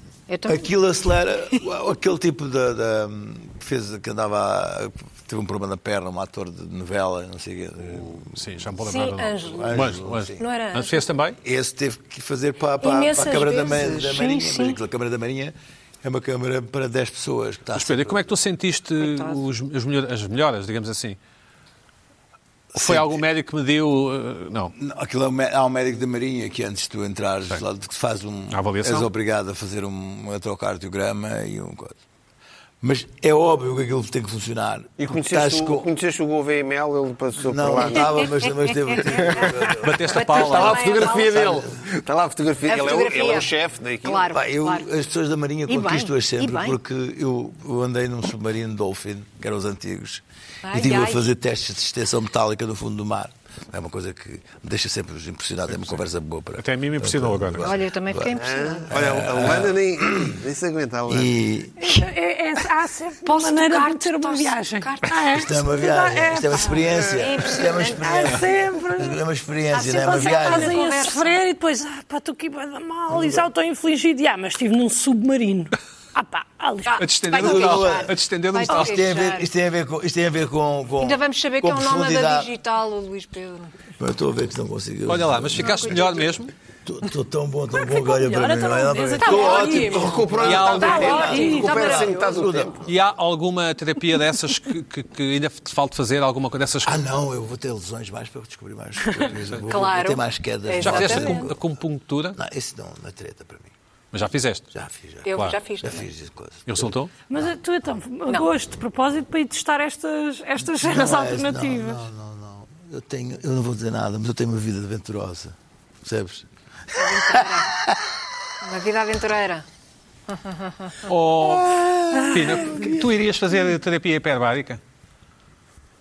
Eu também. aquilo acelera uau, aquele tipo de, de- que fez que andava teve um problema na perna, um ator de novela, não sei o quê. Sim, já me pode Sim, lembrar. do nome. Ângelo. O Ângelo, o Ângelo. Sim. Não era Mas Ângelo. fez também? Esse teve que fazer para, para- para Imensas a Câmara da, Ma- vezes, da sim, Marinha. sim. Mas aquilo, a Câmara da Marinha é uma Câmara para 10 pessoas. Que está Mas Pedro, e como é que tu sentiste Coitado. os- as, melhor- as melhoras, digamos assim? Ou Foi algum médico que me deu... uh, Não. Não, aquilo é um mé- há um médico da Marinha que antes de tu entrares lá, que te faz um. A avaliação. És obrigado a fazer um eletrocardiograma e um coisa. Mas é óbvio que aquilo tem que funcionar. E Porque conheceste, estás o, com- conheceste o GVML, ele passou Não, por lá. não estava, mas, mas teve. Bateste a pau Está lá a lá. Também é fotografia mau. dele. Está lá a fotografia. A Ele, é o- ele É, o, fotografia. chefe daqui. Claro, Pá, eu, claro. As pessoas da Marinha E conquisto-as bem, e sempre, bem. porque eu, eu andei num submarino Dolphin, que eram os antigos, Ai, e estive a ai. fazer testes de extensão metálica no fundo do mar. É uma coisa que me deixa sempre impressionado, é uma conversa boa para. Até a mim me impressionou agora. Olha, eu também fiquei impressionada. Olha, a Holanda nem, nem se aguenta. a Holanda. E É, é, há sempre uma Posso maneira de tocar-te, ter uma posso viagem. tocar-te. Ah, é? isto é uma viagem, É, isto é uma pá. experiência. É Ah, Isto é uma Há experiência. sempre. É uma experiência, não é Sempre uma vocês viagem. fazem a Conversa. sofrer e depois, ah, pá, estou aqui bué da mal, e já estou infligido. E, ah, mas estive num submarino. Ah, pá, ali. Ah, A distender vai um não, tal. não, A distender um Vai tal. Isto tem, a ver, isto, tem a ver com, isto tem a ver com. com- Ainda vamos saber que é com o nome da profundidade. digital, o Luís Pedro. Eu Estou a ver que não consigo. Olha lá, mas ficaste melhor mesmo. Estou tão bom, tão é Claro que bom que ficou olha melhor, para mim. então olha lá não para mim. diz, então Estou olha. ótimo, estou Recuperou E há metade alguém- do tempo. Ih, Recupera está sem metade do maravilhoso. tempo. E há alguma terapia dessas que, que- que ainda te falta fazer? Alguma coisa dessas que Ah, não, eu vou ter lesões mais para descobrir mais coisas. Vou- Vou Claro. É, ter mais quedas. já fizeste Exatamente. a compuntura? Não, esse não, não é treta para mim. Mas já fizeste. Já fiz, já. Eu Claro. já fiz Já também. fiz isso coisa. E resultou? Mas eh, tu então, gosto de propósito para ir testar estas, estas cenas Não, é- alternativas. Não, não, não, não. Eu, tenho, eu não vou dizer nada, mas eu tenho uma vida aventurosa. Percebes? Uma vida aventureira. Ou. Oh, Pina, tu irias fazer terapia hiperbárica?